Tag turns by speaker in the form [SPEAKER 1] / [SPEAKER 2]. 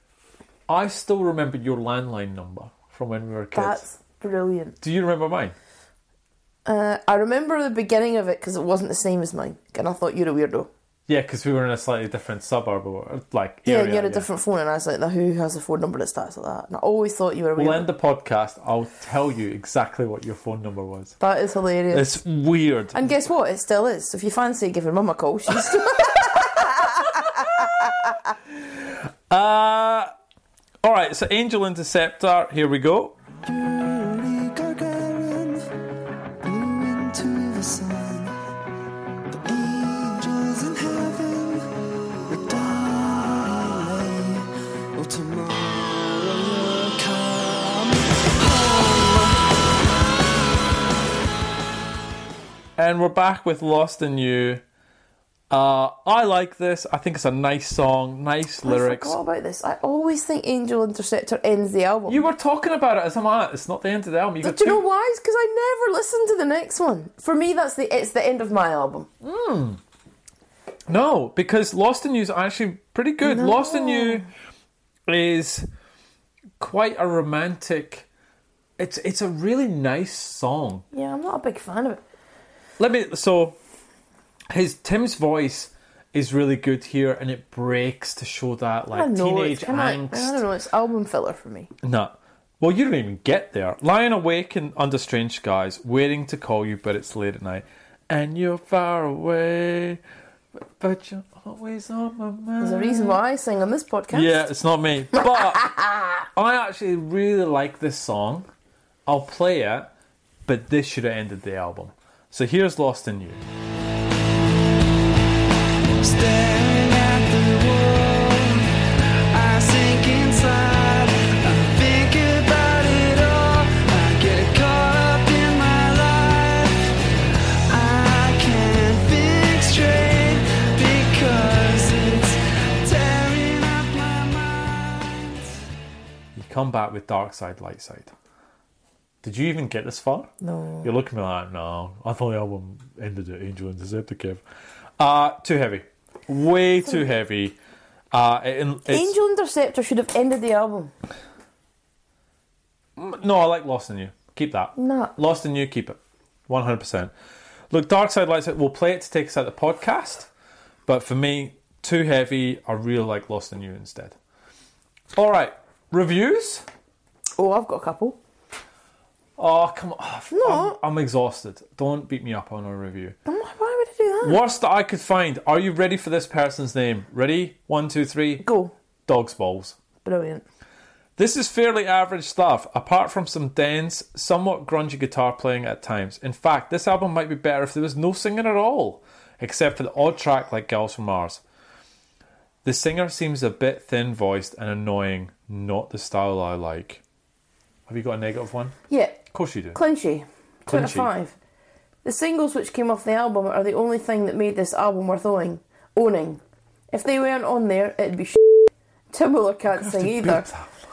[SPEAKER 1] I still remember your landline number from when we were kids.
[SPEAKER 2] that's brilliant.
[SPEAKER 1] Do you remember mine?
[SPEAKER 2] Uh, I remember the beginning of it because it wasn't the same as mine, and I thought you're a weirdo.
[SPEAKER 1] Yeah, because we were in a slightly different suburb or uh, like
[SPEAKER 2] Yeah,
[SPEAKER 1] area.
[SPEAKER 2] you had a different phone, and I was like, "Now who has a phone number that starts like that?" And I always thought you were a weirdo.
[SPEAKER 1] We'll end the podcast. I'll tell you exactly what your phone number was.
[SPEAKER 2] that is hilarious.
[SPEAKER 1] It's weird.
[SPEAKER 2] and guess what? It still is. If you fancy giving mum a call, she's
[SPEAKER 1] Uh, all right, so Angel Interceptor. Here we go.
[SPEAKER 3] Yuri Gagarin blew into the sun. The angels in heaven were dying late. Well, tomorrow you'll come.
[SPEAKER 1] And we're back with Lost in You. Uh, I like this. I think it's a nice song, nice
[SPEAKER 2] I
[SPEAKER 1] lyrics.
[SPEAKER 2] forgot about this. I always think Angel Interceptor ends the album.
[SPEAKER 1] You were talking about it as I'm at. It's not the end of the album. You got
[SPEAKER 2] Do you
[SPEAKER 1] two-
[SPEAKER 2] know why? It's because I never listen to the next one. For me, that's the it's the end of my album.
[SPEAKER 1] No, because Lost in You is actually pretty good. Lost in You is quite a romantic. It's it's a really nice song.
[SPEAKER 2] Yeah, I'm not a big fan of it.
[SPEAKER 1] Let me so his Tim's voice is really good here, and it breaks to show that
[SPEAKER 2] I
[SPEAKER 1] like
[SPEAKER 2] know
[SPEAKER 1] teenage
[SPEAKER 2] it's kind
[SPEAKER 1] angst.
[SPEAKER 2] of I don't know. It's album filler for me.
[SPEAKER 1] Nah. Well, you don't even get there. Lying awake and under strange skies, waiting to call you, but it's late at night. And you're far away, but, but you're always on my mind.
[SPEAKER 2] There's a reason why I sing on this podcast.
[SPEAKER 1] Mm. Yeah, it's not me. But I actually really like this song. I'll play it, but this should have ended the album. So here's Lost in You.
[SPEAKER 3] Staring at the wall, I sink inside. I think about it all. I get caught up in my life. I can't think straight because it's tearing up my mind.
[SPEAKER 1] You come back with Dark Side, Light Side. Did you even get this far?
[SPEAKER 2] No.
[SPEAKER 1] You're looking at me like, no, I thought the album ended at Angel Interceptor Kev. Uh, too heavy. way too heavy. Uh, it, it's,
[SPEAKER 2] Angel Interceptor should have ended the album.
[SPEAKER 1] No, I like Lost in You. Keep that.
[SPEAKER 2] No.
[SPEAKER 1] Lost in You, keep it. 100%. Look, Dark Side Lights, we'll play it to take us out of the podcast, but for me, too heavy. I really like Lost in You instead. All right, reviews?
[SPEAKER 2] Oh, I've got a couple.
[SPEAKER 1] Oh, come on.
[SPEAKER 2] No.
[SPEAKER 1] I'm, I'm exhausted. Don't beat me up on a review.
[SPEAKER 2] I'm like, why would I do that?
[SPEAKER 1] Worst that I could find. Are you ready for this person's name? Ready? One, two, three.
[SPEAKER 2] Go.
[SPEAKER 1] Dog's Balls.
[SPEAKER 2] Brilliant.
[SPEAKER 1] This is fairly average stuff, apart from some dense, somewhat grungy guitar playing at times. In fact, this album might be better if there was no singing at all, except for the odd track like Girls from Mars. The singer seems a bit thin voiced and annoying, not the style I like. Have you got a negative one?
[SPEAKER 2] Yeah,
[SPEAKER 1] Of course you do.
[SPEAKER 2] Clinchy.
[SPEAKER 1] Clinchy.
[SPEAKER 2] 25. The singles which came off the album are the only thing that made this album worth owning. Owning. If they weren't on there, it'd be sh. Tim Wheeler can't sing either.